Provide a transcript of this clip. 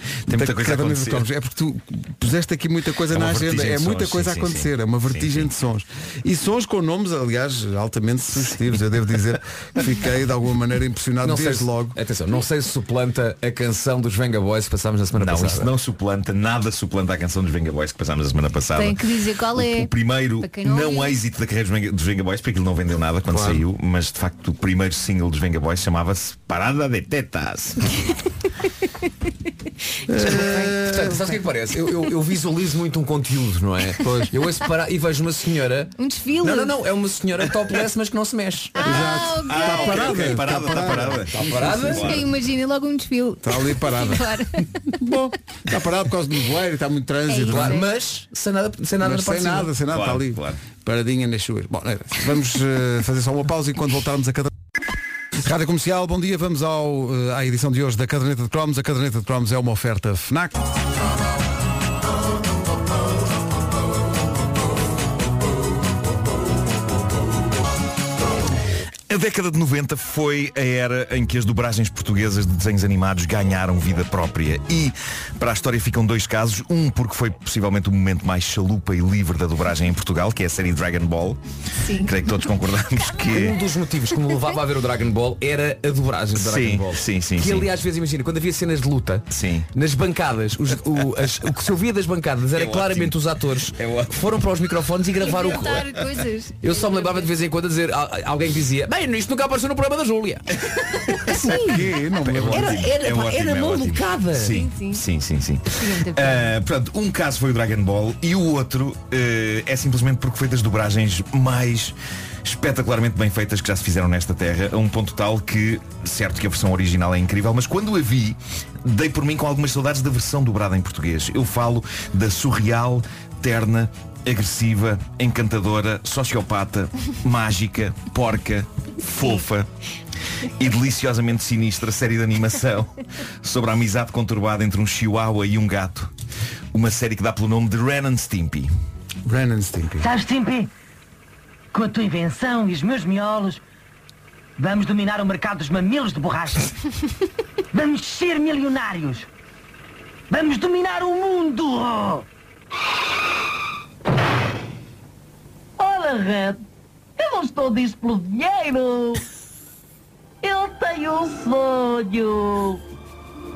Tem muita da coisa a Caderneta de acontecer. Cromos. É porque tu puseste aqui muita coisa É uma na agenda, vertigem é de muita sons, coisa sim, a sim, acontecer, sim. é uma vertigem de sons. E sons com nomes, aliás, altamente sugestivos. Eu devo dizer que fiquei de alguma maneira impressionado Não sei desde se- logo. Atenção, não sei se suplanta a canção dos Venga Boys que passámos na semana Não, passada. isso não suplanta, nada suplanta a canção dos Venga Boys que passámos a semana passada. Tem que dizer qual é. O primeiro Para quem não não, ouviu. êxito da carreira dos Venga- dos Venga Boys, porque aquilo não vendeu nada quando Claro. saiu, mas de facto o primeiro single dos Venga Boys chamava-se Parada de Tetas. eh, Portanto, sabes o que é que parece? Eu, eu- eu visualizo muito um conteúdo, não é? Pois. Eu ouço parar e vejo uma senhora. Um desfile. Não, não, não, é uma senhora topless, mas que não se mexe. Ah, ok. Ah, ok, ok, parada, está parada. Está parada? Eu imagino logo um desfile. Está Tá ali parada. Claro. Bom, está parado por causa do voeiro, está muito trânsito. isso, não é? é. Mas sem nada, sem nada Mas na parte sem de cima. nada, sem nada, Claro, está ali. claro. Paradinha nas suas. Bom, não é isso. vamos eh, fazer só uma pausa e quando voltarmos a cada. Rádio Comercial, bom dia, vamos ao, eh, à edição de hoje da Caderneta de Cromos. A Caderneta de Cromos é uma oferta FNAC. A década de 90 foi a era em que as dobragens portuguesas de desenhos animados ganharam vida própria. E para a história ficam dois casos. Um, porque foi possivelmente o momento mais chalupa e livre da dobragem em Portugal, que é a série Dragon Ball. Sim. Creio que todos concordamos que. Um dos motivos que me levava a ver o Dragon Ball era a dobragem do Dragon Sim, Ball. sim, sim, Que sim. ali às vezes, imagina, quando havia cenas de luta, Sim. nas bancadas, os- o, as- o que se ouvia das bancadas É era ótimo. claramente os atores É ótimo. foram para os microfones e gravaram o. Inventar coisas. Eu só me lembrava de vez em quando a dizer, al- alguém dizia, bem, isto nunca apareceu no programa da Júlia. Que? É Não me lembro. Era- é era- pá, era malucada. Sim, Sim, sim, sim, sim. sim. sim. Sim, Ah, pronto, um caso foi o Dragon Ball e o outro eh, é simplesmente porque foi das dobragens mais espetacularmente bem feitas que já se fizeram nesta terra, a um ponto tal que, certo que a versão original é incrível, mas quando a vi, dei por mim com algumas saudades da versão dobrada em português. Eu falo da surreal, terna, agressiva, encantadora, sociopata, mágica, porca, fofa e deliciosamente sinistra série de animação sobre a amizade conturbada entre um chihuahua e um gato. Uma série que dá pelo nome de Ren and Stimpy. Ren and Stimpy. Estás, Timpi? Com a tua invenção e os meus miolos, vamos dominar o mercado dos mamilos de borracha. vamos ser milionários. Vamos dominar o mundo! Barreto, eu não estou disso pelo dinheiro. Eu tenho um sonho.